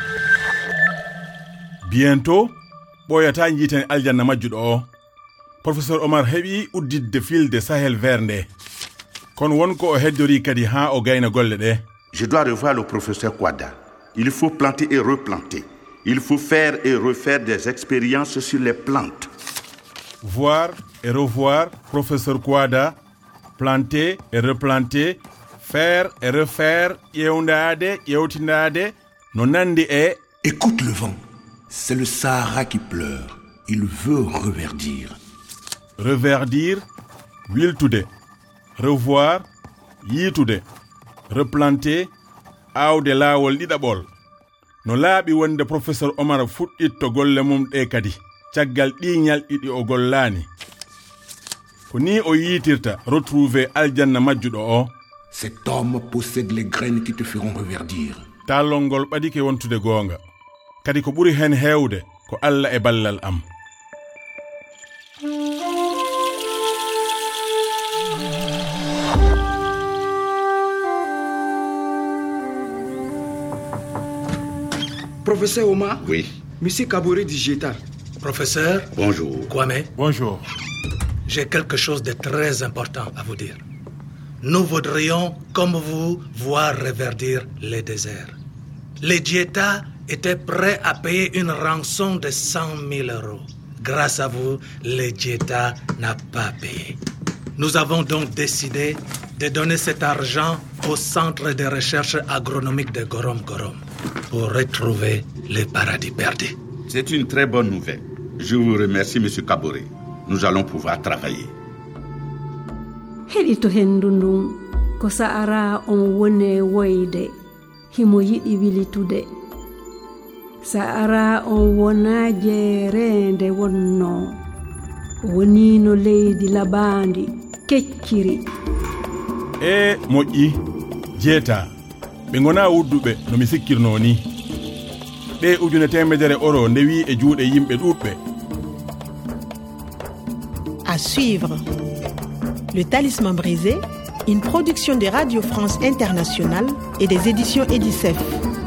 Bientôt. ɓoyata jiiten aljanna majjuɗo o professeur omar heɓi udditde filde sahel vert nde kono wonko o heddori kadi haa o gayna golle ɗe Je dois revoir le professeur Kwada. Il faut planter et replanter. Il faut faire et refaire des expériences sur les plantes. voir et revoir professeur Kouada, planter et replanter, faire et refaire, yeundade, yeutinade, no nandi e Écoute le vent. C'est le Sahara qui pleure. Il veut reverdir. reverdir, wiltude, revoir, yitude, replanter, awde laawol ɗiɗaɓol. No laaɓi wonde professeur Omar fuɗɗitto golle mum ɗe kadi, caggal ɗiñal ɗiɗi o gollaani. Ko ni o yiitirta retrouver aljanna majjuɗo o, Cet homme possède les graines qui te feront reverdir. taallol ngol ɓadike wontude goonga kadi ko ɓuri hen heewde ko allah e ballal am Professeur Oma, Oui, Monsieur Kabore du Gétar. Professeur bonjour. Kwame, bonjour j'ai quelque chose de très important à vous dire. Nous voudrions, comme vous, voir reverdir les déserts. Les Dieta étaient prêts à payer une rançon de 100 000 euros. Grâce à vous, les Dieta n'a pas payé. Nous avons donc décidé de donner cet argent au Centre de recherche agronomique de Gorom Gorom pour retrouver les paradis perdus. C'est une très bonne nouvelle. Je vous remercie, Monsieur Kabore. Nous allons pouvoir travailler. heɗito hendu ndun ko sa'ara on woni e woyde himo yiɗi wilitude sa'ara on wona jeerende wonno o wonino leydi labandi kecciri e moƴƴi jeeta ɓe gona wudduɓe no mi sikkirno ni ɗe ujune temedere oro ndewi e juuɗe yimɓe ɗuɗɓe À suivre. Le Talisman brisé, une production de Radio France Internationale et des éditions Edicef.